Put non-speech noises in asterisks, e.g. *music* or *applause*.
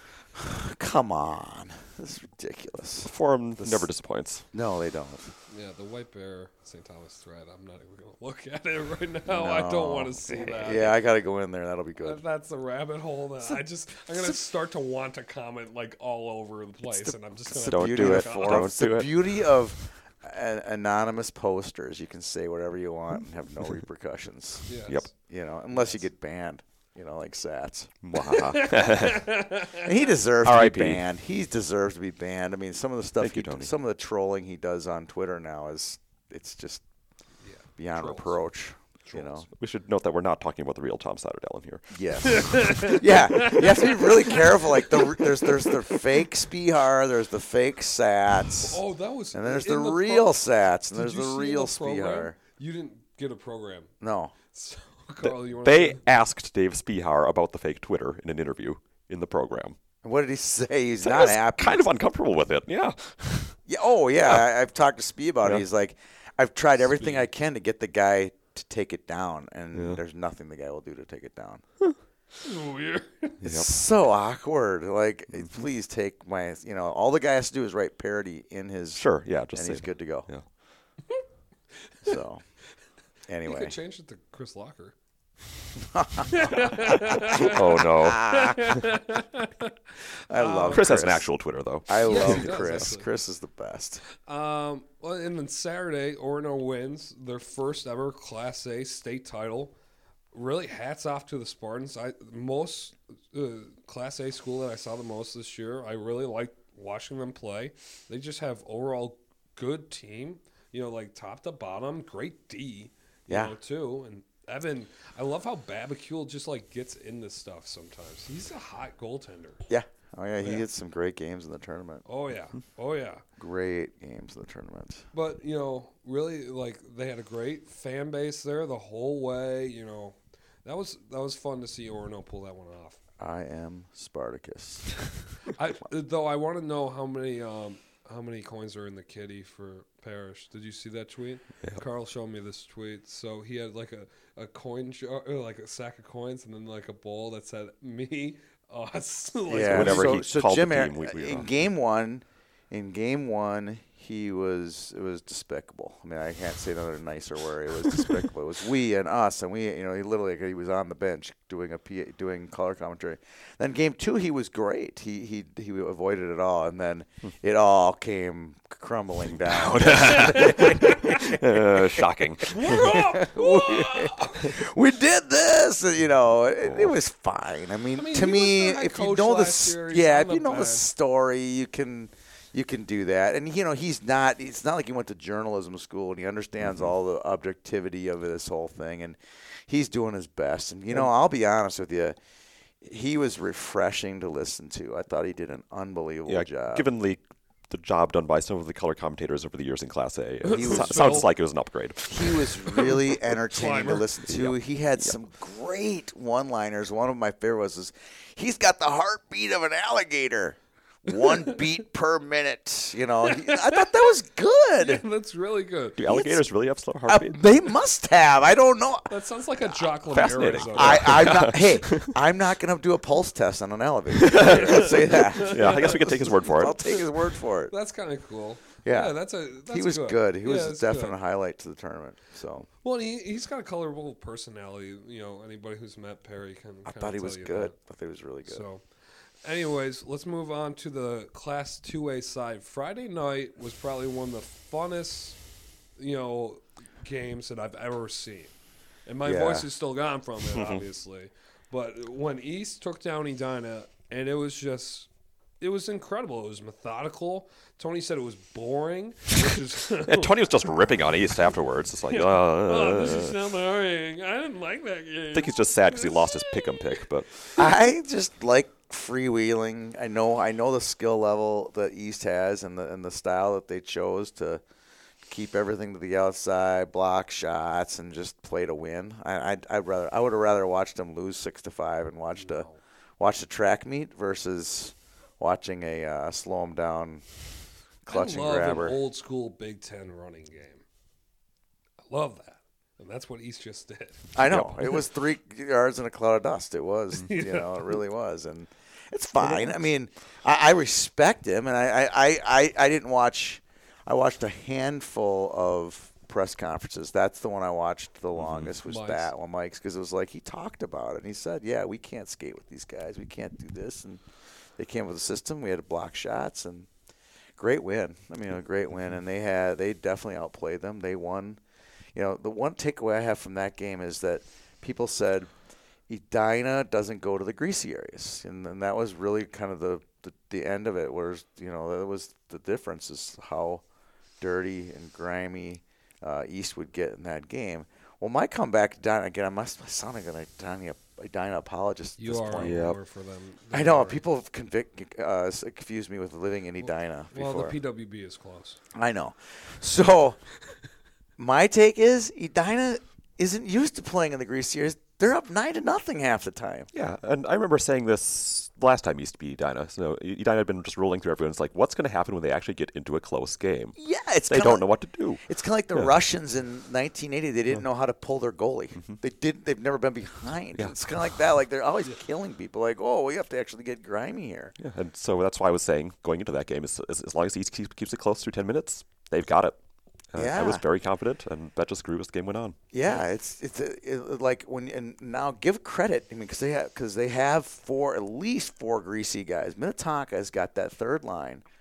Come on. This is ridiculous. The forum never disappoints. No, they don't. Yeah, the White Bear St. Thomas thread. I'm not even going to look at it *laughs* right now. Oh, I don't want to see that. Yeah, I got to go in there. That'll be That- good. That's a rabbit hole that I just I'm gonna start to want to comment like all over the place, and I'm just gonna Don't beauty do of it. forums. Don't That's do the it. beauty of an anonymous posters. You can say whatever you want and have no repercussions. Yes. Yep. You know, unless you get banned. You know, like Sats. Mwahaha. And *laughs* he deserves to be R.I.P.. banned. He deserves to be banned. I mean, some of the stuff, Thank he, you, Tony. some of the trolling he does on Twitter now is it's just Yeah. beyond Trolls. reproach. You know, we should note that we're not talking about the real Tom Satterdalen here. Yes. *laughs* yeah. You have to be really careful. Like the, there's there's the fake Spihar, there's the fake Sats, Oh, that was and there's in the, pro- real Sats, Did and there's you the see real program? Spihar. You didn't get a program, *laughs* No. so Carl, you want They asked Dave Spihar about the fake Twitter in an interview in the program. And What did he *laughs* say? He's I not was happy. Kind of uncomfortable with it. Yeah. *laughs* Yeah, oh yeah, I, I've talked to Spee about it. He's like, I've tried everything I can to get the guy to take it down, and there's nothing the guy will do to take it down. weird? It's so awkward. Like, please take my, you know, all the guy has to do is write parody in his Sure. Yeah. Just and say he's that. good to go. Yeah. So, You anyway, could change it to Chris Locker. Oh *laughs* Ah, no. I love Chris has an actual Twitter though. *laughs* I love does, Chris. actually. Chris is the best. Um, well, and then Saturday, Orono wins their first ever Class A state title. Really, hats off to the Spartans. I most uh, Class A school that I saw the most this year. I really liked watching them play. They just have overall good team. You know, like top to bottom, great D. You Yeah. know, too. And Evan, I love how Babacule just like gets into stuff sometimes. He's a hot goaltender. Yeah. Oh yeah, he hit some great games in the tournament. Oh yeah, oh yeah. Great games in the tournament. But you know, really, like they had a great fan base there the whole way. You know, that was that was fun to see Orono pull that one *laughs* off. I am Spartacus. I, though I want to know how many um, how many coins are in the kitty for Parrish. Did you see that tweet? Carl showed me this tweet. So he had like a a coin jar, or like a sack of coins, and then like a bowl that said me us. *laughs* like, yeah. whenever so, he so called the Jim Ar- team, we- we were in on. game one, in game one, he was it was despicable. I mean, I can't say another nicer word. It was despicable. it was we and us, and we. You know, he literally he was on the bench doing a P, doing color commentary. Then game two, he was great. He he he avoided it all, and then it all came crumbling down. *laughs* Uh, shocking. we did this. and, You know, it, it was fine. I mean, Oh. I mean, he was to me, the head if you coach know the last s- year, he's yeah, on if the you know the bench. story, you can you can do that. And you know, he's not. It's not like he went to journalism school and he understands Mm-hmm. all the objectivity of this whole thing. And he's doing his best. And you know, I'll be honest with you. He was refreshing to listen to. I thought he did an unbelievable Yeah. job. Given the the job done by some of the color commentators over the years in Class A, it was so- so- sounds like it was an upgrade. he was really entertaining *laughs* to Climber. listen to. He had some great one-liners. One of my favorite was is, "He's got the heartbeat of an alligator, *laughs* one beat per minute." You know, he, I thought that was good. *laughs* that's really good. Do alligators really have slow Uh, heartbeat? they must have. I don't know. That sounds like a Jock Fascinating. Lemaire. Uh, I, *laughs* I'm not. hey, I'm not going to do a pulse test on an elevator. I'll say that. yeah, I guess we could take his word for I'll it. take his word for it. That's kind of cool. Yeah. that's a. That's he was good. good. He Yeah, was a that's good. definite highlight to the tournament. So Well, he he's got a colorful personality. You know, anybody who's met Perry can. I kinda thought he tell was you good. that. I thought he was really good. So, anyways, let's move on to the Class Two A side. Friday night was probably one of the funnest, you know, games that I've ever seen, and my Yeah. voice is still gone from *laughs* it, obviously. But when East took down Edina, and it was just. It was incredible. It was methodical. Tony said it was boring, which *laughs* is *laughs* Uh. And Tony was just ripping on East afterwards. It's like, uh, Oh, this I is so boring. I didn't like that game. think he's just sad because he lost his pick'em pick. But I just like freewheeling. I know I know the skill level that East has and the and the style that they chose to keep everything to the outside, block shots, and just play to win. I I'd, I'd rather I would have rather watched them lose six to five and watched a watched a track meet versus watching a uh, slow them down clutch I and love grabber. an old school Big Ten running game. I love that, and that's what East just did. I know it was three yards in a cloud of dust. It was, you know, it really was, and it's fine. I mean, I, I respect him, and I, I, I, I, I didn't watch. I watched a handful of press conferences. That's the one I watched the longest. Was Mike's. that one, Mike's? Because it was like he talked about it, and he said, "Yeah, we can't skate with these guys. We can't do this." And they came up with a system. We had to block shots, and great win. I mean, a great win, and they had they definitely outplayed them. They won. You know, the one takeaway I have from that game is that people said Edina doesn't go to the greasy areas, and, and that was really kind of the, the the end of it. Whereas you know that was the difference is how dirty and grimy uh, East would get in that game. Well, my comeback to Edina again. I must I sound like an Edina, Edina apologist. At You this are point. a Yep. homer for them. I know people have convic- uh, s- confused me with living in Edina Well, before. the PWB is close. I know. So my take is Edina isn't used to playing in the grease series. They're up nine to nothing half the time. Yeah, and I remember saying this last time used to be Edina. So E-, Edina had been just rolling through everyone. It's like, what's going to happen when they actually get into a close game? Yeah, it's They kinda- don't know what to do. It's kind of like the Russians in 1980. They didn't know how to pull their goalie. Mm-hmm. They did. They've never been behind. It's kind of like that. Like they're always killing people. Like, oh, we have to actually get grimy here. Yeah, and so that's why I was saying going into that game, as, as, as long as East keeps, keeps it close through 10 minutes, they've got it. Uh, I was Yeah. very confident, and that just grew as the game went on. Yeah, it's it's uh it, like when and now give credit. I mean, because they have because they have four at least four greasy guys. Minnetonka's got that third line